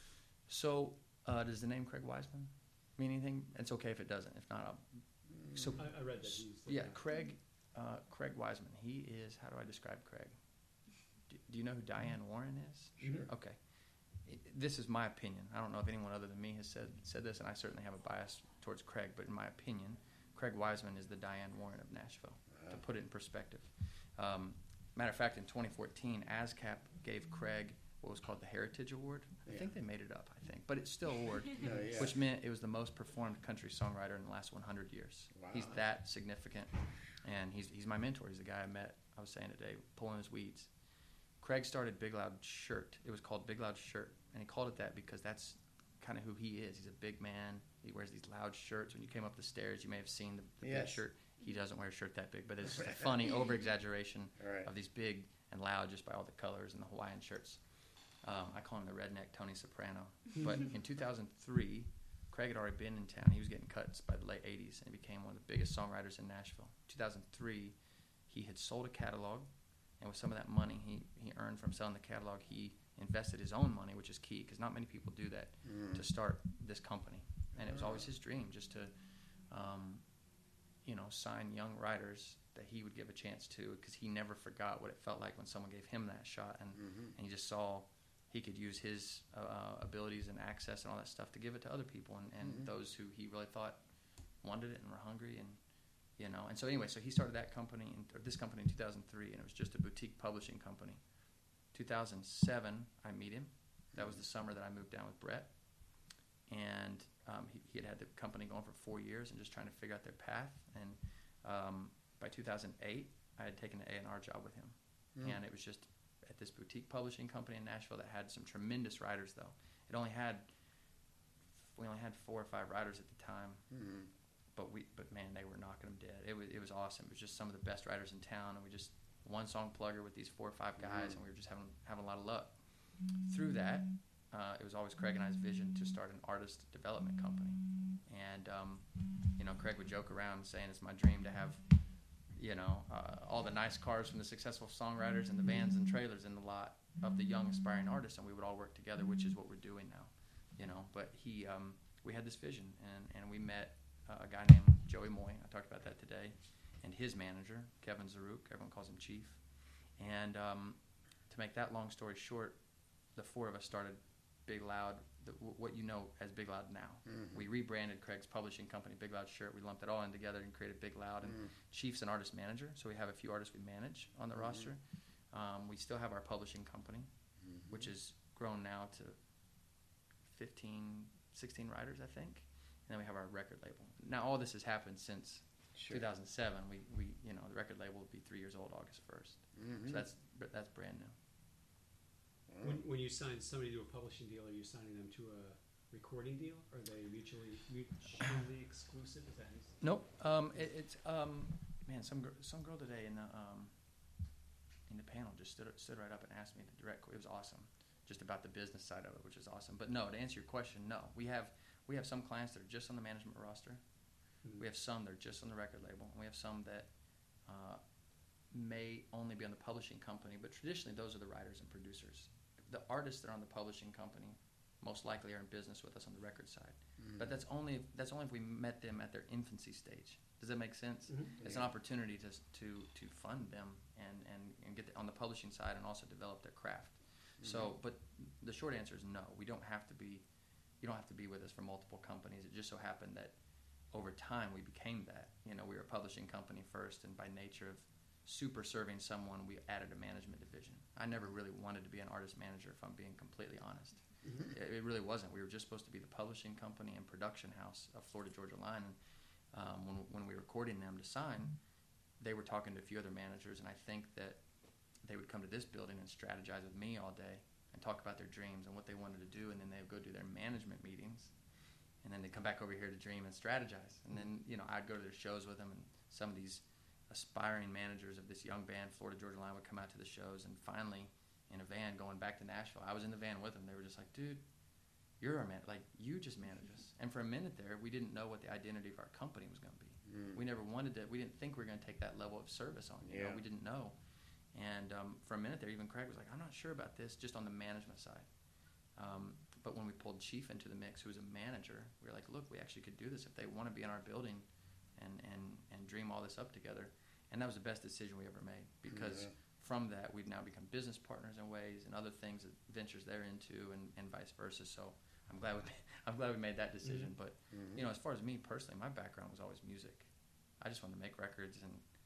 So uh, does the name Craig Wiseman mean anything? It's okay if it doesn't. If not, I'll. So I, I read that. He's yeah, Craig, uh, Craig Wiseman. He is. How do I describe Craig? Do, do you know who Diane Warren is? Sure. Okay. I- This is my opinion. I don't know if anyone other than me has said said this, and I certainly have a bias towards Craig. But in my opinion, Craig Wiseman is the Diane Warren of Nashville. To put it in perspective, um, matter of fact, in 2014, ASCAP gave Craig what was called the Heritage Award. I Yeah. think they made it up. I think, but it's still award, No, yeah. which meant it was the most performed country songwriter in the last 100 years. He's that significant, and he's he's my mentor. He's the guy I met. I was saying today, pulling his weeds. Craig started Big Loud Shirt. It was called Big Loud Shirt, and he called it that because that's kind of who he is. He's a big man. He wears these loud shirts. When you came up the stairs, you may have seen the, the big shirt. He doesn't wear a shirt that big, but it's just a funny over exaggeration right. of these big and loud just by all the colors and the Hawaiian shirts. Um, I call him the redneck Tony Soprano. But in 2003, Craig had already been in town. He was getting cuts by the late 80s and he became one of the biggest songwriters in Nashville. 2003, he had sold a catalog, and with some of that money he, he earned from selling the catalog, he invested his own money, which is key because not many people do that Mm. to start this company. And it was always his dream just to, um, you know, sign young writers that he would give a chance to because he never forgot what it felt like when someone gave him that shot. And, Mhm. and he just saw he could use his uh, abilities and access and all that stuff to give it to other people and, and Mhm. those who he really thought wanted it and were hungry and you know and so anyway so he started that company in, or this company in 2003 and it was just a boutique publishing company 2007 i meet him that was the summer that i moved down with brett and um, he, he had had the company going for four years and just trying to figure out their path and um, by 2008 i had taken an a&r job with him Mm. and it was just at this boutique publishing company in Nashville that had some tremendous writers. Though it only had we only had four or five writers at the time, Mhm. but we but man, they were knocking them dead. It was it was awesome. It was just some of the best writers in town, and we just one song plugger with these four or five guys, Mhm. and we were just having having a lot of luck. Through that, uh, it was always Craig and I's vision to start an artist development company, and um, you know, Craig would joke around saying it's my dream to have you know, uh, all the nice cars from the successful songwriters and the vans and trailers in the lot of the young aspiring artists, and we would all work together, which is what we're doing now, you know. But he, um, we had this vision, and, and we met uh, a guy named Joey Moi. I talked about that today, and his manager, Kevin Zaruk. Everyone calls him Chief. And um, to make that long story short, the four of us started Big Loud, the, what you know as Big Loud now. Mhm. We rebranded Craig's publishing company, Big Loud Shirt. We lumped it all in together and created Big Loud. And Mm. Chief's an artist manager, so we have a few artists we manage on the Mhm. roster. Um, we still have our publishing company, Mhm. which has grown now to 15, 16 writers, I think. And then we have our record label. Now, all this has happened since Sure. 2007. We, we, you know, the record label will be three years old August 1st. Mhm. So that's that's brand new. When, when you sign somebody to a publishing deal, are you signing them to a recording deal? Are they mutually mutually exclusive? Is that Nope. Um, it, it's um, man, some some girl today in the um, in the panel just stood stood right up and asked me the direct. It was awesome, just about the business side of it, which is awesome. But no, to answer your question, no. We have we have some clients that are just on the management roster. Mm-hmm. We have some that are just on the record label, and we have some that uh, may only be on the publishing company. But traditionally, those are the writers and producers. The artists that are on the publishing company most likely are in business with us on the record side. Mhm. But that's only if, that's only if we met them at their infancy stage. Does that make sense? Mhm. It's an opportunity to to to fund them and and, and get the, on the publishing side and also develop their craft. So, but the short answer is no. We don't have to be. You don't have to be with us for multiple companies. It just so happened that over time we became that. You know, we were a publishing company first, and by nature of super serving someone, we added a management division. I never really wanted to be an artist manager, if I'm being completely honest. Mhm. It, it really wasn't. We were just supposed to be the publishing company and production house of Florida Georgia Line. And um, when, when we were courting them to sign, they were talking to a few other managers, and I think that they would come to this building and strategize with me all day and talk about their dreams and what they wanted to do, and then they would go do their management meetings. and then they come back over here to dream and strategize. And then you know I'd go to their shows with them, and some of these aspiring managers of this young band, Florida Georgia Line, would come out to the shows, and finally in a van going back to Nashville, I was in the van with them. They were just like, dude. You're our man, like you just manage us. And for a minute there, we didn't know what the identity of our company was going to be. Mm. We never wanted to. We didn't think we were going to take that level of service on. You know, Yeah. we didn't know. And um, for a minute there, even Craig was like, "I'm not sure about this," just on the management side. Um, but when we pulled Chief into the mix, who was a manager, we were like, "Look, we actually could do this if they want to be in our building, and and and dream all this up together." And that was the best decision we ever made because Yeah. from that we've now become business partners in ways and other things that ventures they're into and, and vice versa. So I'm glad we I'm glad we made that decision. But Mhm. you know, as far as me personally, my background was always music. I just wanted to make records and